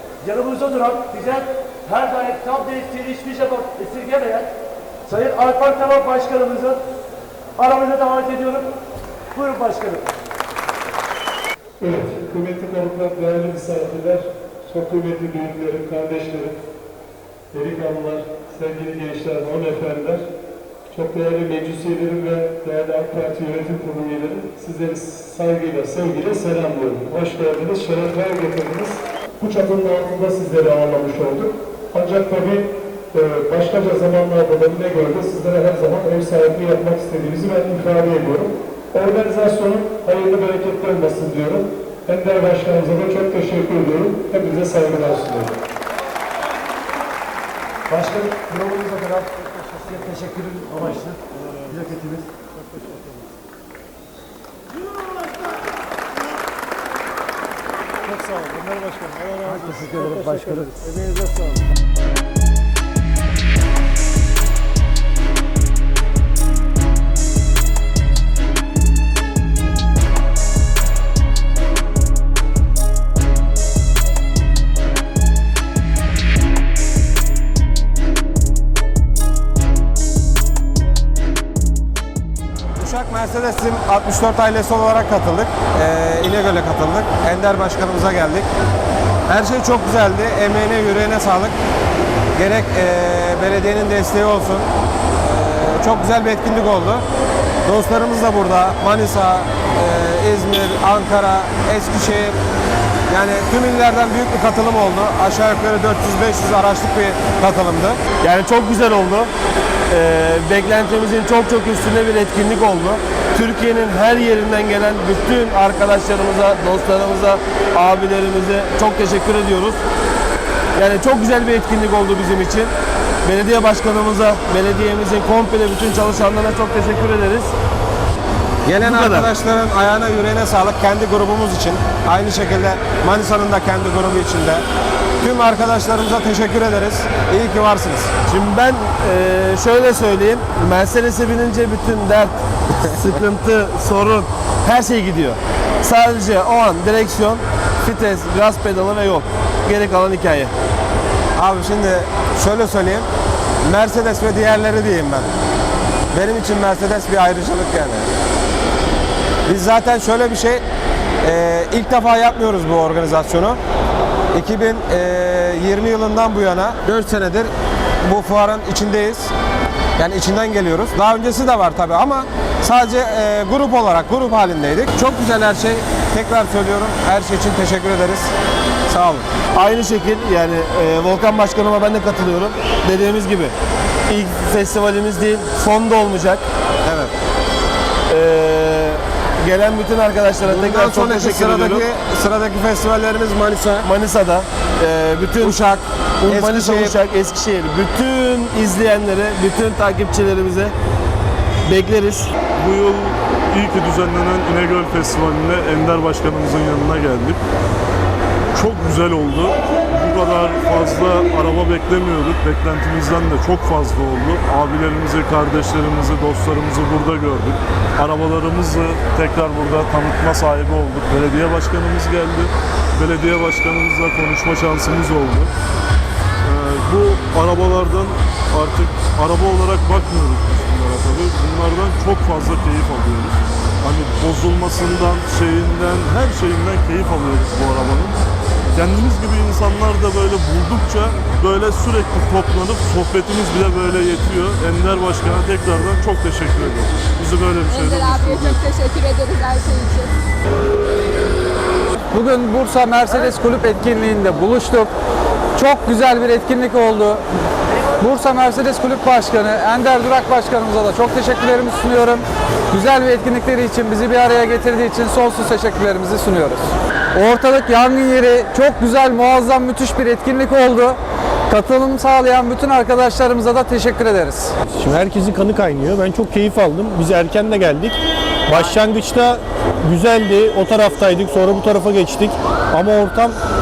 yanımızda duran, bize her daim tam desteğini hiçbir zaman esirgemeyen Sayın Alpan Taban Başkanımızı aramıza davet ediyorum. Buyurun başkanım. Evet, kıymetli konuklar, değerli misafirler, çok kıymetli büyüklerim, kardeşlerim, delikanlılar, sevgili gençler, hanımefendiler, çok değerli meclis ve değerli AK Parti yönetim kurulu sizleri saygıyla, sevgiyle selamlıyorum. Hoş geldiniz, şerefler getirdiniz. Bu çatının altında sizleri ağırlamış olduk. Ancak tabii e, başkaca zamanlarda da ne gördü, sizlere her zaman ev sahipliği yapmak istediğimizi ben ifade ediyorum. Organizasyonun hayırlı bereketli olmasın diyorum. Ender Başkanımıza da çok teşekkür ediyorum. Hepinize saygılar sunuyorum. Başkanım, programımıza kadar size teşekkürün amaçlı plaketimiz. Çok sağ olun. Ömer Başkanım. Allah razı olsun. Teşekkür ederim başkanım. Emeğinize sağlık. Uşak 64 ailesi olarak katıldık. Ee, İnegöl'e katıldık. Ender Başkanımıza geldik. Her şey çok güzeldi. Emeğine, yüreğine sağlık. Gerek ee, belediyenin desteği olsun. Ee, çok güzel bir etkinlik oldu. Dostlarımız da burada. Manisa, ee, İzmir, Ankara, Eskişehir. Yani tüm illerden büyük bir katılım oldu. Aşağı yukarı 400-500 araçlık bir katılımdı. Yani çok güzel oldu. Ee, beklentimizin çok çok üstünde bir etkinlik oldu. Türkiye'nin her yerinden gelen bütün arkadaşlarımıza, dostlarımıza, abilerimize çok teşekkür ediyoruz. Yani çok güzel bir etkinlik oldu bizim için. Belediye başkanımıza, belediyemizin komple bütün çalışanlarına çok teşekkür ederiz. Gelen Bu kadar. arkadaşların ayağına yüreğine sağlık kendi grubumuz için. Aynı şekilde Manisa'nın da kendi grubu içinde. Tüm arkadaşlarımıza teşekkür ederiz. İyi ki varsınız. Şimdi ben eee, şöyle söyleyeyim. Mercedes'e binince bütün dert, sıkıntı, sorun her şey gidiyor. Sadece o an direksiyon, vites, gaz pedalı ve yol. Geri kalan hikaye. Abi şimdi şöyle söyleyeyim. Mercedes ve diğerleri diyeyim ben. Benim için Mercedes bir ayrıcalık yani. Biz zaten şöyle bir şey, e, ilk defa yapmıyoruz bu organizasyonu. 2020 yılından bu yana 4 senedir bu fuarın içindeyiz. Yani içinden geliyoruz. Daha öncesi de var tabii ama sadece e, grup olarak, grup halindeydik. Çok güzel her şey. Tekrar söylüyorum. Her şey için teşekkür ederiz. Sağ olun. Aynı şekil yani eee, Volkan Başkanıma ben de katılıyorum. Dediğimiz gibi ilk festivalimiz değil, son da olmayacak. Evet. Eee, gelen bütün arkadaşlara Bundan tekrar çok sonraki teşekkür sıradaki, ediyorum. sıradaki festivallerimiz Manisa, Manisa'da eee, bütün Uşak, Manisa, Eskişehir. Uşak, Eskişehir. Bütün izleyenleri, bütün takipçilerimize bekleriz. Bu yıl iyi ki düzenlenen İnegöl Festivali'ne Ender Başkanımızın yanına geldik. Çok güzel oldu. Bu kadar fazla araba beklemiyorduk. Beklentimizden de çok fazla oldu. Abilerimizi, kardeşlerimizi, dostlarımızı burada gördük. Arabalarımızı tekrar burada tanıtma sahibi olduk. Belediye başkanımız geldi. Belediye başkanımızla konuşma şansımız oldu. Ee, Bu arabalardan artık araba olarak bakmıyoruz biz bunlara tabii. Bunlardan çok fazla keyif alıyoruz. Hani bozulmasından, şeyinden, her şeyinden keyif alıyoruz bu arabanın. Kendimiz gibi insanlar da böyle buldukça böyle sürekli toplanıp sohbetimiz bile böyle yetiyor. Ender Başkan'a tekrardan çok teşekkür ediyorum. Bizi böyle bir şeyden Ender abiye çok teşekkür ederiz her şey için. Bugün Bursa Mercedes Kulüp etkinliğinde buluştuk. Çok güzel bir etkinlik oldu. Bursa Mercedes Kulüp Başkanı Ender Durak Başkanımıza da çok teşekkürlerimi sunuyorum. Güzel bir etkinlikleri için, bizi bir araya getirdiği için sonsuz teşekkürlerimizi sunuyoruz. Ortalık yangın yeri çok güzel, muazzam, müthiş bir etkinlik oldu. Katılım sağlayan bütün arkadaşlarımıza da teşekkür ederiz. Şimdi herkesin kanı kaynıyor. Ben çok keyif aldım. Biz erken de geldik. Başlangıçta güzeldi. O taraftaydık. Sonra bu tarafa geçtik. Ama ortam